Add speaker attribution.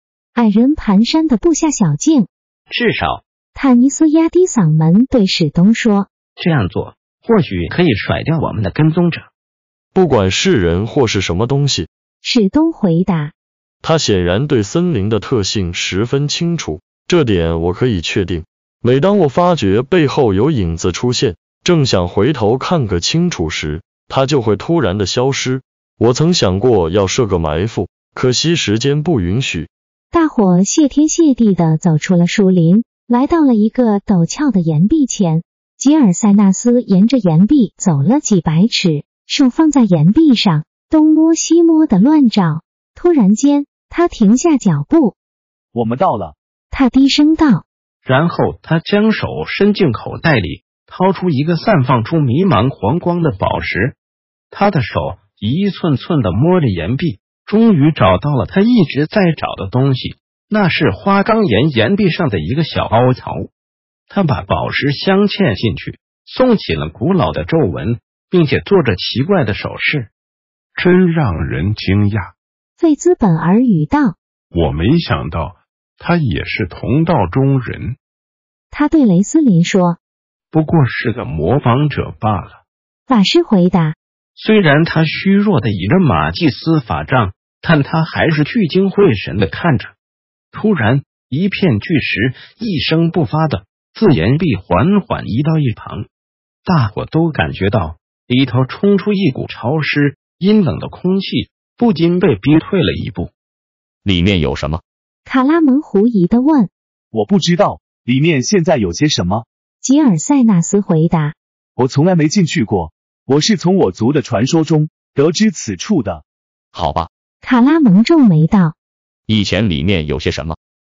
Speaker 1: 矮人蹒跚的步下小径。
Speaker 2: 至少
Speaker 1: 坦尼斯压低嗓门对史东说
Speaker 2: 这样做，或许可以甩掉我们的跟踪者。
Speaker 3: 不管是人或是什么东西，：“
Speaker 1: 史东回答。
Speaker 3: 他显然对森林的特性十分清楚，这点我可以确定。每当我发觉背后有影子出现，正想回头看个清楚时，它就会突然的消失。我曾想过要设个埋伏，可惜时间不允许。
Speaker 1: 大伙谢天谢地的走出了树林，来到了一个陡峭的岩壁前。吉尔塞纳斯沿着岩壁走了几百尺，手放在岩壁上，东摸西摸的乱找。突然间，他停下脚步，
Speaker 4: 我们到了，
Speaker 1: 他低声道
Speaker 2: 然后他将手伸进口袋里，掏出一个散放出迷茫黄光的宝石。他的手一寸寸的摸着岩壁，终于找到了他一直在找的东西，那是花岗岩岩壁上的一个小凹槽。他把宝石镶嵌进去，送起了古老的皱纹，并且做着奇怪的手势。
Speaker 5: 真让人惊讶。：“
Speaker 1: 费兹本尔语道。
Speaker 5: 我没想到他也是同道中人，”
Speaker 1: 他对雷斯林说
Speaker 5: 不过是个模仿者罢了。：“
Speaker 1: 法师回答，
Speaker 2: 虽然他虚弱的倚着马祭司法杖，但他还是聚精会神的看着。突然，一片巨石一声不发的自岩壁缓缓移到一旁，大伙都感觉到里头冲出一股潮湿阴冷的空气，不禁被逼退了一步。
Speaker 6: 里面有什么？
Speaker 1: 卡拉蒙狐疑的问。
Speaker 4: 我不知道里面现在有些什么，”
Speaker 1: 吉尔塞纳斯回答
Speaker 4: 我从来没进去过，我是从我族的传说中得知此处的。
Speaker 6: 好吧，：“
Speaker 1: 卡拉蒙皱眉道。
Speaker 6: 以前里面有些什么？”